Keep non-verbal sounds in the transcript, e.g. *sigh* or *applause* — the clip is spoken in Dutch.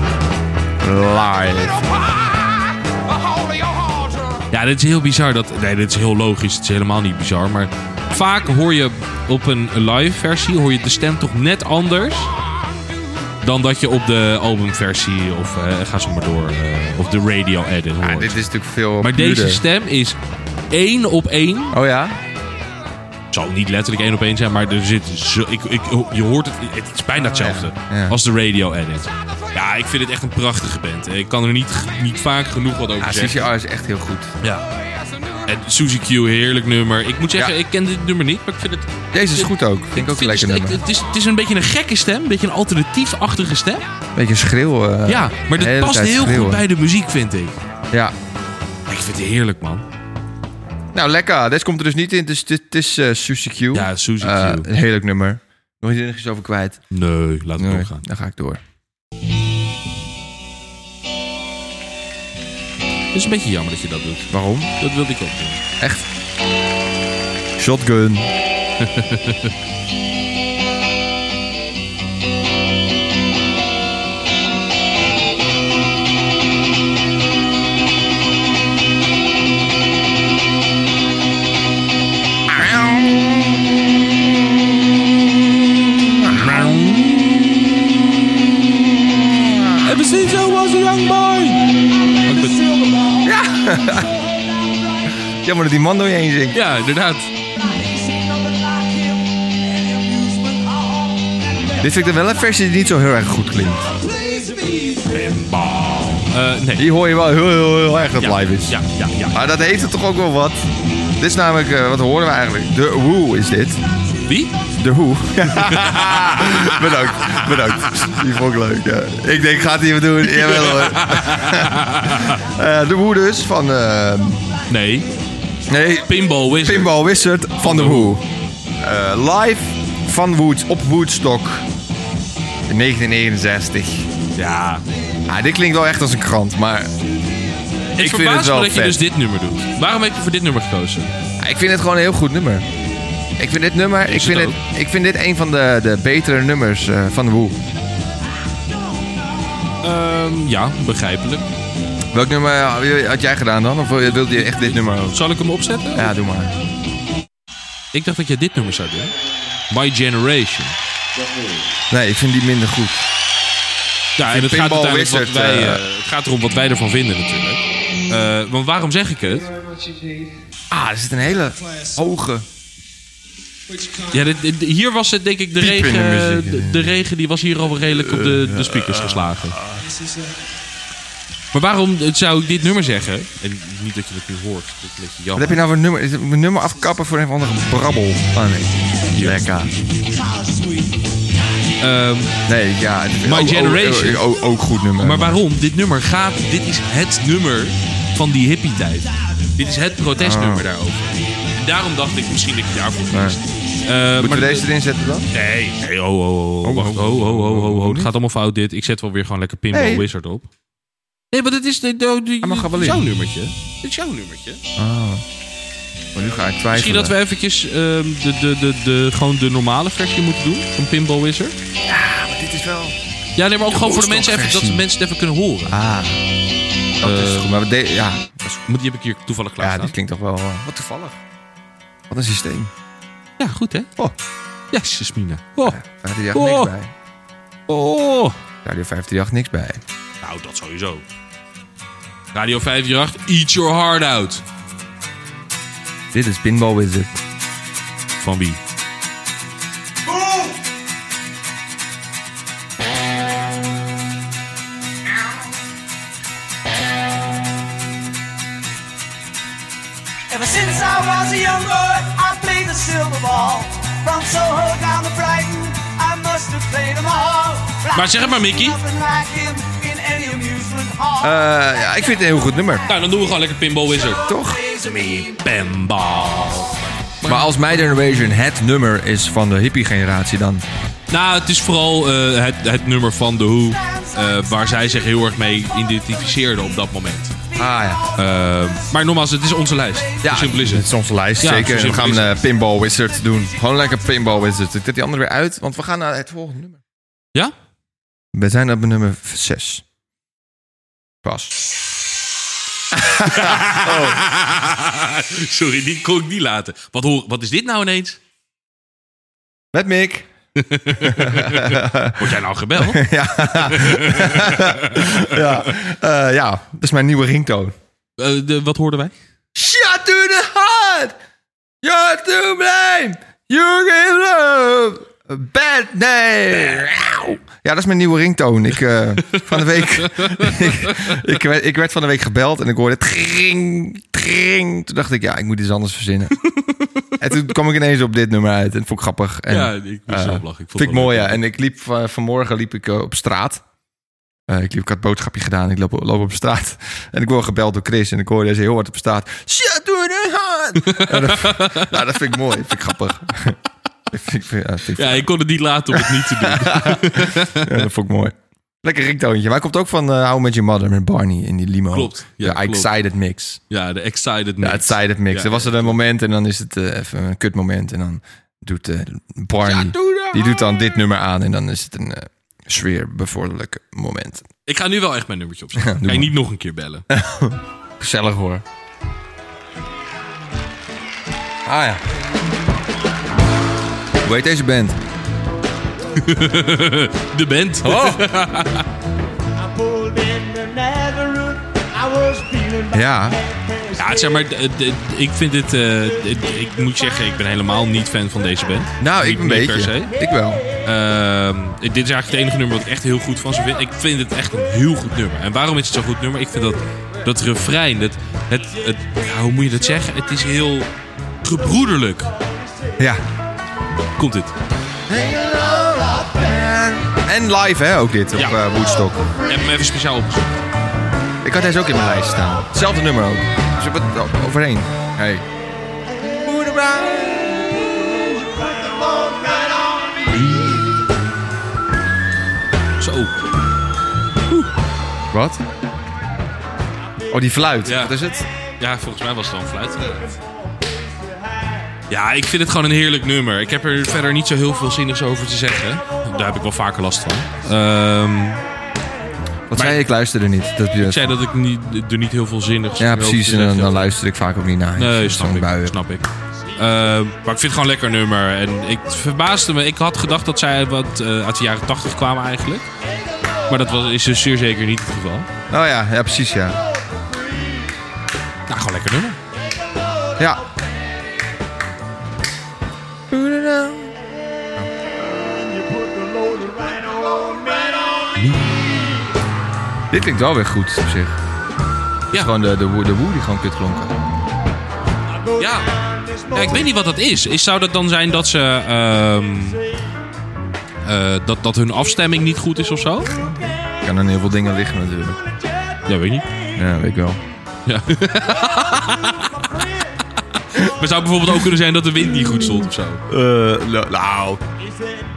Live. Ja, dit is heel bizar. Dat, nee, dit is heel logisch. Het is helemaal niet bizar. Maar vaak hoor je op een live versie hoor je de stem toch net anders. Dan dat je op de albumversie of eh, ga zo maar door. eh, of de radio edit hoort. Ja, dit is natuurlijk veel maar deze puurder. stem is één op één Oh ja? Het zal niet letterlijk één op één zijn, maar er zit zo, ik, ik, je hoort het, het is bijna hetzelfde Oh ja. Ja. als de radio edit. Ja, ik vind het echt een prachtige band. Ik kan er niet, niet vaak genoeg wat over Ja, zeggen. CCR oh, is echt heel goed. Ja. En Suzy Q, heerlijk nummer. Ik moet zeggen, Ja. ik ken dit nummer niet, maar ik vind het... Deze is goed ook. Vind ik ook een vind lekker het, nummer. ik- het, is, het is een beetje een gekke stem, een beetje een alternatief-achtige stem. Beetje schreeuw. eh, Ja, maar de dit hele past tijd heel goed schreeuwen. bij de muziek, vind ik. Ja. Ik vind het heerlijk, man. Nou, lekker. Deze komt er dus niet in. Het is, het is eh, Suzy Q. Ja, Suzy Q. Eh, een heerlijk nummer. Nog iets ergens over kwijt. Nee, laat het Nee, doorgaan. dan ga ik door. Het is een beetje jammer dat je dat doet. Waarom? Dat wilde ik ook doen. Echt. Shotgun. En precies zo was een young boy. Ik ben- Jammer dat die man door je heen zingt. Ja, inderdaad. Dit vind ik dan wel een versie die niet zo heel erg goed klinkt. Eh, nee. Die hoor je wel heel, heel, heel erg dat Ja, live is. Ja, ja, ja. Maar dat heeft het toch ook wel wat. Dit is namelijk, eh, wat horen we eigenlijk? De Woo is dit. Dit Wie? De hoe. *laughs* bedankt, bedankt. Die vond ik leuk. ja. Ik denk, gaat hij wat doen? Jawel *laughs* hoor. Eh, de hoe dus van... eh, Nee. nee, Pinball Wizard. Pinball Wizard van de hoe. Eh, live van Woods op Woodstock. In 1969. Ja. Ah, dit klinkt wel echt als een krant, maar... Ik, vind verbaas het wel me dat vet. je dus dit nummer doet. Waarom heb je voor dit nummer gekozen? Ik vind het gewoon een heel goed nummer. Ik vind dit nummer, ik het vind, het, ik vind dit een van de, de betere nummers eh, van de Who. Ehm, ja, begrijpelijk. Welk nummer had jij gedaan dan? Of wilde je echt dit nummer? ook? Zal ik hem opzetten? Ja, doe maar. Ik dacht dat je dit nummer zou doen. My Generation. Nee, ik vind die minder goed. Ja, en vind het gaat, Pinball uiteindelijk wat Wizard, wij, eh, eh, het gaat erom wat wij ervan vinden natuurlijk. Eh, want waarom zeg ik het? Ah, er zit een hele hoge... Ja, dit- dit- hier was het denk ik de Piep in de regen. eh, muziek, de, de regen die was hier al wel redelijk op de, de speakers geslagen. Maar waarom eh, zou ik dit nummer zeggen? En niet dat je het nu hoort. Dat is een beetje Wat jammer. heb je nou voor nummer? Is het een nummer afkappen voor een of andere brabbel? Oh nee. Lekker. Ehm, Nee, ja. het- My ook- ook- Generation. Ook, ook goed nummer. maar waarom? Dit nummer gaat. Dit is het nummer van die hippie-tijd. Dit is het protestnummer Ah. daarover. En daarom dacht ik misschien dat je daarvoor kiest. Eh, maar Moeten we deze erin zetten dan? Nee, Oh, nee, ho, ho, ho, wacht, ho, ho, ho, ho, ho. Het gaat allemaal fout dit. Ik zet wel weer gewoon lekker Pinball Nee. Wizard op. Nee, maar dit is de, de, de, Hij mag er wel in. jouw nummertje. Dit is jouw nummertje. Oh. Maar Oh, nu ga ik twijfelen. Misschien dat we eventjes ehm, de, de, de, de, gewoon de normale versie moeten doen van Pinball Wizard. Maar dit is wel... Ja, nee, maar ook gewoon voor de mensen even, dat de Woodstock-versie. mensen het even kunnen horen. Ah. Dat is Eh, goed. Maar de, ja, dat is goed. Moet- Die heb ik hier toevallig ja, klaarstaan. dit klinkt toch wel... eh, wat toevallig. Wat een systeem. Ja, goed hè? Oh. Jezus, Mina. Oh. Daar had hij niks Oh. bij. oh. Radio 538 niks bij. Nou, dat sowieso. Radio 538, Eat Your Heart Out. Dit is Pinball Wizard. Van wie? Ever since I was a young boy, I played the silver ball. From Soho down to Brighton, I must have played them all. Maar zeg het maar, Mickey. Nothing like him in any amusement hall. Eh, ja, ik vind het een heel goed nummer. Nou, dan doen we gewoon lekker Pinball Wizard. Toch? Pinball. Maar als My Generation het nummer is van de hippie-generatie dan... Nou, het is vooral eh, het, het nummer van The Who. eh, waar zij zich heel erg mee identificeerden op dat moment. Ah ja. Eh, maar nogmaals, het is onze lijst. Ja, Ja, Hoe simpel is Het is het? onze lijst, Ja, zeker. zo En we gaan simpel is eh, Pinball Wizard doen. Gewoon lekker Pinball Wizard. Ik zet die andere weer uit, want we gaan naar het volgende nummer. Ja? *laughs* We zijn op nummer 6. Pas. Sorry, die kon ik niet laten. Wat, hoor, wat is dit nou ineens? Met Mick. Word jij nou *laughs* gebeld? Ja, Eh, ja. dat is mijn nieuwe ringtoon. Eh, de- wat hoorden wij? Shut to the heart! You're to blame! You give love! a Bad name! Ja, dat is mijn nieuwe ringtoon. Ik, eh, van de week, ik, ik, werd, ik werd van de week gebeld en ik hoorde tring, tring. Toen dacht ik, ja, ik moet iets anders verzinnen. en toen kwam ik ineens op dit nummer uit en dat vond ik grappig. En, Ja, ik moest eh, erop lachen. Ik vond het Vind ik wel mooi, leuk. ja. En ik liep van- vanmorgen liep ik eh, op straat. Eh, ik, liep, ik had een boodschapje gedaan. Ik loop, loop op straat. *laughs* En ik word gebeld door Chris. En ik hoor deze heel hard op straat. Shut to the *laughs* hand! En dat, nou, dat vind ik mooi. Dat vind ik grappig. *laughs* Ik vind- ik vind- ja, dat vind ik- Ja, ik kon het niet laten om het niet te *laughs* doen. ja, dat vond ik mooi. Lekker ringtoontje. Maar hij komt ook van eh, How Met Your Mother met Barney in die limo. Klopt. Ja, De klopt. Excited Mix. Ja, de excited Ja, mix. Excited Mix. Ja, dan was er een moment en dan is het eh, even een kut moment. En dan doet eh, Barney... die doet dan dit nummer aan. En dan is het een eh, sfeerbevorderlijk moment. Ik ga nu wel echt mijn nummertje opzetten. doe Kan je maar. niet nog een keer bellen? Gezellig hoor. Ah ja. Hoe heet deze band? De band. Oh. I pulled in another route. I was feeling bad. Ja. Ja, zeg maar, d- d- ik vind dit... eh, d- ik moet zeggen, ik ben helemaal niet fan van deze band. Nou, Niet- ik een niet beetje. Per se. Ik wel. Ehm, dit is eigenlijk het enige nummer wat ik echt heel goed van ze vind. Ik vind het echt een heel goed nummer. En waarom is het zo'n goed nummer? Ik vind dat, dat refrein, het, het, het, ja, hoe moet je dat zeggen? Het is heel gebroederlijk. Ja. Komt dit. En live, hè, ook dit, op Ja. eh, Woodstock. Ik heb hem even speciaal opgezocht. Ik had deze ook in mijn lijst staan. Hetzelfde nummer ook. Ze hebben het o- overheen. Hey. Zo. Wat? Oh, die fluit. Ja. Wat is het? Ja, volgens mij was het dan fluit. Ja, ik vind het gewoon een heerlijk nummer. Ik heb er verder niet zo heel veel zinnigs over te zeggen. Daar heb ik wel vaker last van. Ehm, Wat zei je? Ik luisterde niet. Dat, ik zei dat ik niet, er niet heel veel zinnigs ja, over te precies. En zeggen dan, dan heb. luister ik vaak ook niet naar. Nee, Zo'n snap ik. buien. Snap ik. Ehm, maar ik vind het gewoon een lekker nummer. En ik het verbaasde me. Ik had gedacht dat zij wat, eh, uit de jaren 80 kwamen eigenlijk. Maar dat was, is dus zeer zeker niet het geval. Oh ja, ja, precies, ja. Nou, gewoon lekker nummer. Ja. Dit klinkt wel weer goed op zich. Ja. Gewoon de, de, woe- de woe die gewoon kut klonken. Ja. ja, ik weet niet wat dat is. Is- Zou dat dan zijn dat ze. ehm, eh, dat, dat hun afstemming niet goed is of zo? Kan aan heel veel dingen liggen natuurlijk. Ja, weet ik niet. Ja, weet ik wel. Ja. maar zou bijvoorbeeld ook kunnen zijn dat de wind niet goed stond of zo? nou.